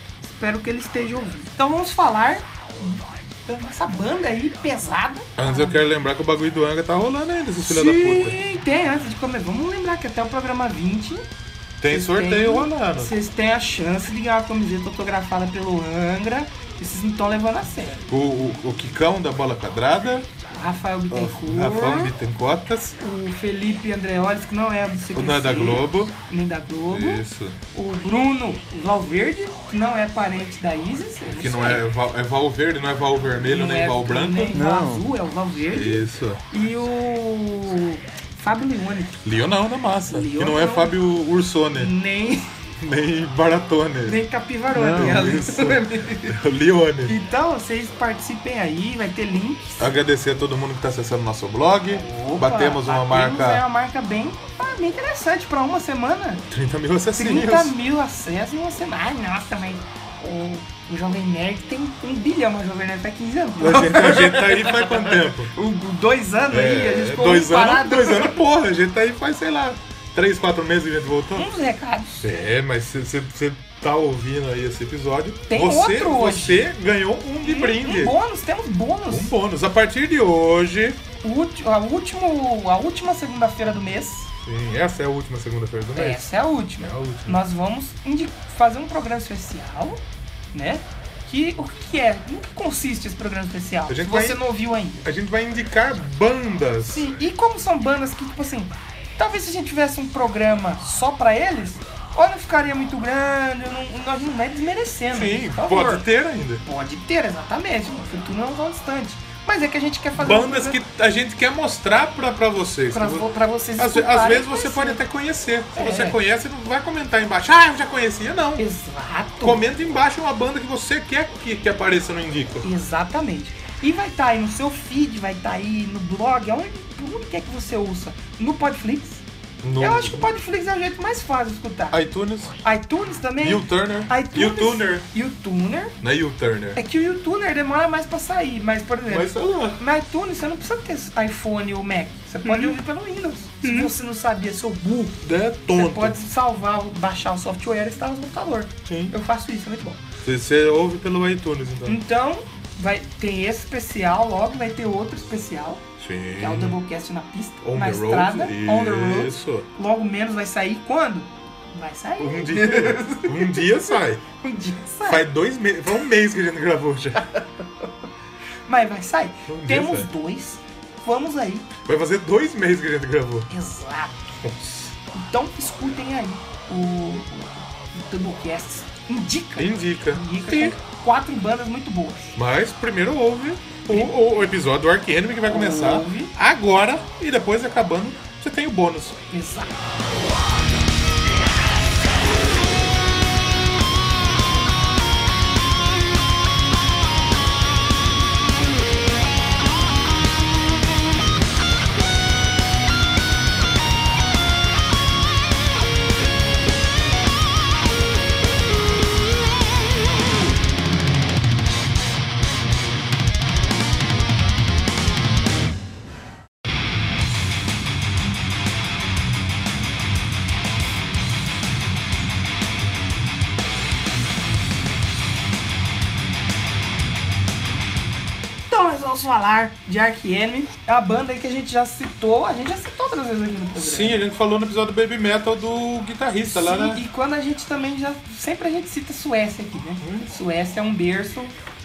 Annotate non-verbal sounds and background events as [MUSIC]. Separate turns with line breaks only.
Espero que ele esteja ouvindo. Então, vamos falar dessa banda aí pesada.
Antes eu quero lembrar que o bagulho do Anga tá rolando ainda, esses filha da puta.
Sim, tem antes de comer. Vamos lembrar que até o programa 20
Tem
Vocês
sorteio
têm-
rolando.
Vocês têm a chance de ganhar uma camiseta autografada pelo Angra. Esses não estão levando a sério.
O, o, o Kikão da bola quadrada,
O Rafael Bittencourt,
o Rafão Bittencotas,
o Felipe Andreolis, que não é do CQC,
o Não é da Globo.
nem da Globo,
Isso.
o Bruno Valverde, que não é parente da Isis, eu sei.
Que não é, Val- é Val Verde, não é Val Vermelho,
Não
nem
é
Val Branco.
Nem
Não.
Val Azul, é o Valverde.
Isso.
E o Fábio Leone,
Lionel na massa. que não é
Lionel.
Fábio Ursone, [LAUGHS]
nem, [LAUGHS]
nem Baratone.
nem Capivarone.
Não,
é o [LAUGHS]
isso.
Leone.
É o Lione.
Então, vocês participem aí, vai ter links.
Agradecer a todo mundo que está acessando nosso blog.
Opa,
batemos uma
É uma
marca
marca bem, ah, bem interessante para uma semana.
30 mil
30
assassinos.
mil acessos em uma semana. Ai, nossa, mas o, o Jovem Nerd tem um bilhão, mas o Jovem Nerd tá 15 anos.
A gente, a gente tá aí faz quanto tempo?
Um- dois anos aí, a gente
É,
ficou
dois
parado.
anos, dois anos, porra, a gente tá aí faz, sei lá, três, quatro meses e a gente voltou.
Uns recados.
É, mas você tá ouvindo aí esse episódio.
Tem
você,
outro hoje.
você ganhou um de
Um
brinde.
bônus, temos bônus.
Um bônus. A partir de hoje.
O ulti- a, último, a última segunda-feira do mês,
Sim, essa é a última segunda-feira do mês.
essa é a última.
É a última.
Nós vamos indi- fazer um programa especial, né? Que o que é? No que consiste esse programa especial?
A gente
Se você
vai-
não ouviu ainda.
A gente vai indicar bandas.
Sim, e como são bandas que, tipo assim, talvez se a gente tivesse um programa só pra eles, ou não ficaria muito grande, ou não, nós não vai desmerecendo. né?
Sim,
por favor.
pode ter ainda.
Pode ter, exatamente. No futuro não é tão distante. Mas é que a gente quer fazer
Bandas
um
que a gente quer mostrar pra, pra vocês.
programa
Que
pra,
vo-
pra vocês
às, ve- às
escutarem
vezes
e
você pode
conhecerem.
até conhecer. Se
É.
você conhece, não vai comentar aí embaixo. Ah, eu já conhecia, não.
Exato.
Comenta embaixo uma banda que você quer que, que apareça no Indica.
Exatamente. E vai estar aí no seu feed, vai estar aí no blog, aonde, por onde quer que você ouça. No Podflix.
No
Eu acho que o Podflix é o jeito mais fácil de escutar.
iTunes,
iTunes também.
U-Turner.
iTunes.
U-Turner.
YouTuner.
Não é U-Turner.
É que o YouTuner demora mais pra sair, mas por exemplo.
Mas tá lá.
No iTunes você não precisa ter iPhone ou Mac. Você pode ouvir pelo Windows. Se você não sabia, seu burro,
É
você
tonto.
pode salvar, baixar o software e instalar no computador.
Sim.
Eu faço isso, é muito bom.
Você- Você ouve pelo iTunes, então.
Então, vai, tem esse especial, logo vai ter outro especial.
Sim.
que é o Doublecast na pista,
On
na
the road.
estrada, on the road.
Isso.
Logo menos vai sair quando? Vai sair.
Um dia, um dia sai.
[LAUGHS] Um dia sai.
Faz dois meses. Faz um mês que a gente gravou já.
Mas vai sair.
Um dia
Temos
sai.
dois. Vamos aí.
Vai fazer dois meses que a gente gravou.
Exato. Então escutem aí o, o Doublecast. Indica.
Indica.
Indica
Sim.
com quatro bandas muito boas.
Mas primeiro ouve o, o episódio do Arc Enemy que vai começar
Ouve.
agora e depois acabando você tem o bônus.
Exato. Então nós vamos falar de Ark Enemy, a banda aí que a gente já citou, a gente já citou outras vezes aqui no programa.
Sim, a gente falou no episódio do Baby Metal do guitarrista lá,
Sim,
né?
E quando a gente também já. Sempre a gente cita Suécia aqui, né?
Uhum.
Suécia é um berço